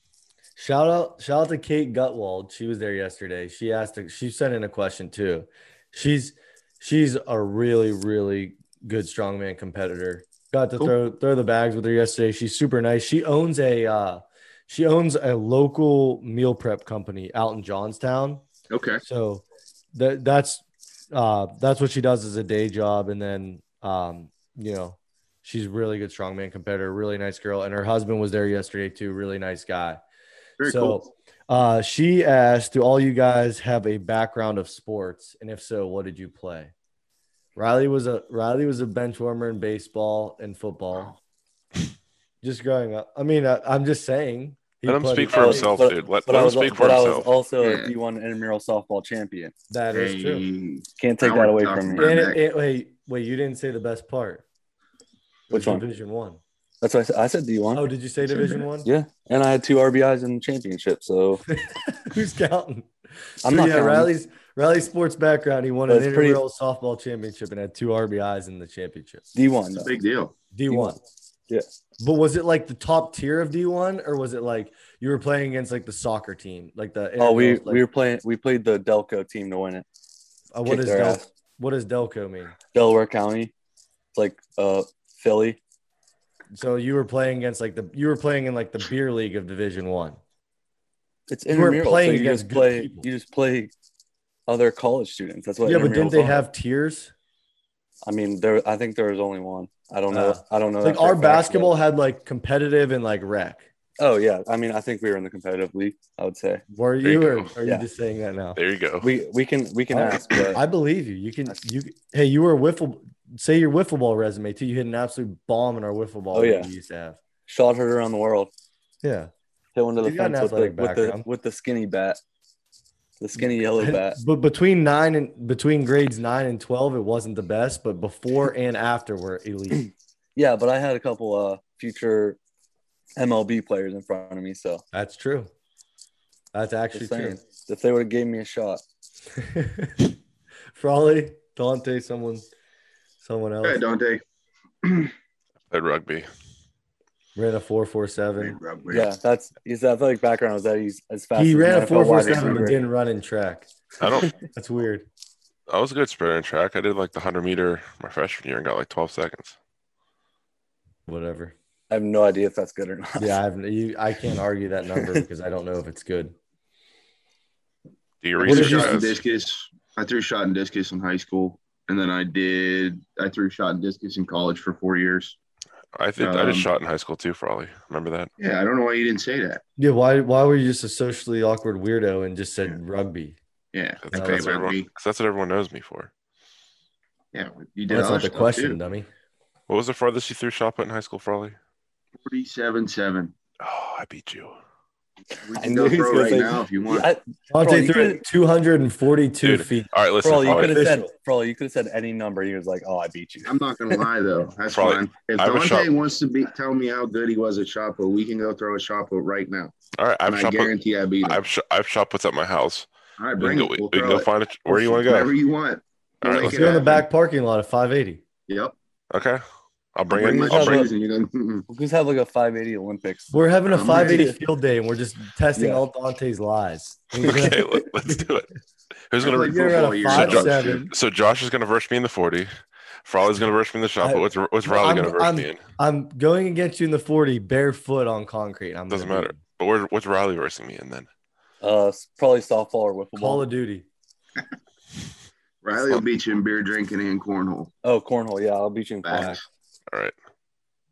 shout out shout out to kate gutwald she was there yesterday she asked she sent in a question too she's she's a really really good strongman competitor got to Cool. throw throw the bags with her yesterday she's super nice she owns a uh she owns a local meal prep company out in johnstown Okay. so that that's uh that's what she does as a day job and then um you know she's a really good strongman competitor really nice girl and her husband was there yesterday too really nice guy Very so cool. uh she asked do all you guys have a background of sports and if so what did you play riley was a riley was a bench warmer in baseball and football just growing up i mean I, i'm just saying He Let him played- speak for Oh, himself, but- dude. Let, let But I him was speak for but I was himself. also a Yeah. D1 intramural softball champion. that is true Hey, Can't take Now that we're away talking from me. about- And back. it, it- wait, wait, you didn't say the best part. It was Which one? Division one. That's what I said. I said D1. Oh, did you say Sure. Division one? yeah, and I had two RBIs in the championship. So Who's counting? I'm So, not yeah, counting. Riley's Riley sports background. He won But an it's pretty- intramural softball championship and had two RBIs in the championship. D1. it's a though. big deal. D one. Yeah. But was it like the top tier of D one, or was it like you were playing against like the soccer team, like the Oh, we like, we were playing. We played the Delco team to win it. uh, what kicked is their Del, ass. what does Delco mean? Delaware County, it's like uh Philly. So you were playing against like the you were playing in like the beer league of Division one. It's You weren't intramural. playing so you against just good play. people. You just play other college students. That's what. Yeah, but intramurals didn't they are. have tiers? I mean, there. I think there was only one. I don't know. Uh, I don't know. like that for a our fact, but- basketball had like competitive and like rec. Oh yeah. I mean, I think we were in the competitive league. I would say Were There you, you or go. are Yeah. you just saying that now? There you go. we we can we can Oh. ask. uh, But I believe you. You can you hey, you were a wiffle say your wiffle ball resume too. You hit an absolute bomb in our wiffle ball Oh, league yeah. we used to have. shot heard around the world. Yeah. Hit one to the You got an fence with the, athletic with the background. with the skinny bat, the skinny yellow bat. But between nine and between grades nine and twelve, it wasn't the best, but before and after were elite. Yeah, but I had a couple uh future MLB players in front of me, so That's true. That's actually just saying if they would have gave me a shot, true. Frawley, Dante, someone someone else Hey, Dante. Played rugby. ran a four four Hey, seven. Rob, yeah, that's his athletic background is that he's as fast. He as ran an a NFL four four wide seven, but receiver. didn't run in track. I don't. That's weird. I was a good sprinter in track. I did like the hundred meter my freshman year and got like twelve seconds. Whatever. I have no idea if that's good or not. Yeah, I've, you, I can't argue that number because I don't know if it's good. Do your I threw did research, you- shot and guys. discus. I threw shot and discus in high school, and then I did. I threw shot and discus in college for four years. I think I Um, did shot in high school too, Frolly. Remember that? Yeah, I don't know why you didn't say that. Yeah, why why were you just a socially awkward weirdo and just said Yeah. rugby? Yeah, No, I That's, played that's, that's- everyone, rugby. 'cause that's what everyone knows me for. Yeah, you did That's other not the stuff, question, too. dummy. What was the farthest you threw shot put in high school, Frolly? Forty-seven-seven. Oh, I beat you. We I can knew go he was throw gonna right say- now if you want. I, Bro, Dante you threw it 242 Dude, feet. All right, listen. bro, you Frolly, could have said, official. bro, you could have said any number. He was like, oh, I beat you. I'm not gonna lie though. That's Probably- fine. If I have a Dante shot- wants to be tell me how good he was at shot put, we can go throw a shot put right now. all right, And I've I shot put. guarantee I beat him. I've, sh- I've shot puts at my house. All right, We can bring go, it. we We'll can go throw it. find it. Where do you want to Wherever go? you want. All right, Make let's it You're in the happen. back parking lot at 580. Yep. Okay. I'll bring, Bring it. my I'll bring, shoes and you're gonna. We could have like a 580 Olympics. We're having a I'm 580 field day and we're just testing Yeah. all Dante's lies. okay, let, us do it. Who's gonna? I Re- played You're at a football years five, ago, seven. dude. so Josh is gonna verse me in the forty. Frawley's gonna verse me in the shot, I- but what's what's Riley I'm- gonna verse I'm- me in? I'm going against you in the 40 barefoot on concrete. I'm Doesn't gonna matter. beat But where, what's Riley versing me in then? Uh, probably softball or wiffle you. ball. Call of Duty. Riley will beat you in beer drinking and cornhole. oh, cornhole. Yeah, I'll beat you in cornhole. Facts. All right,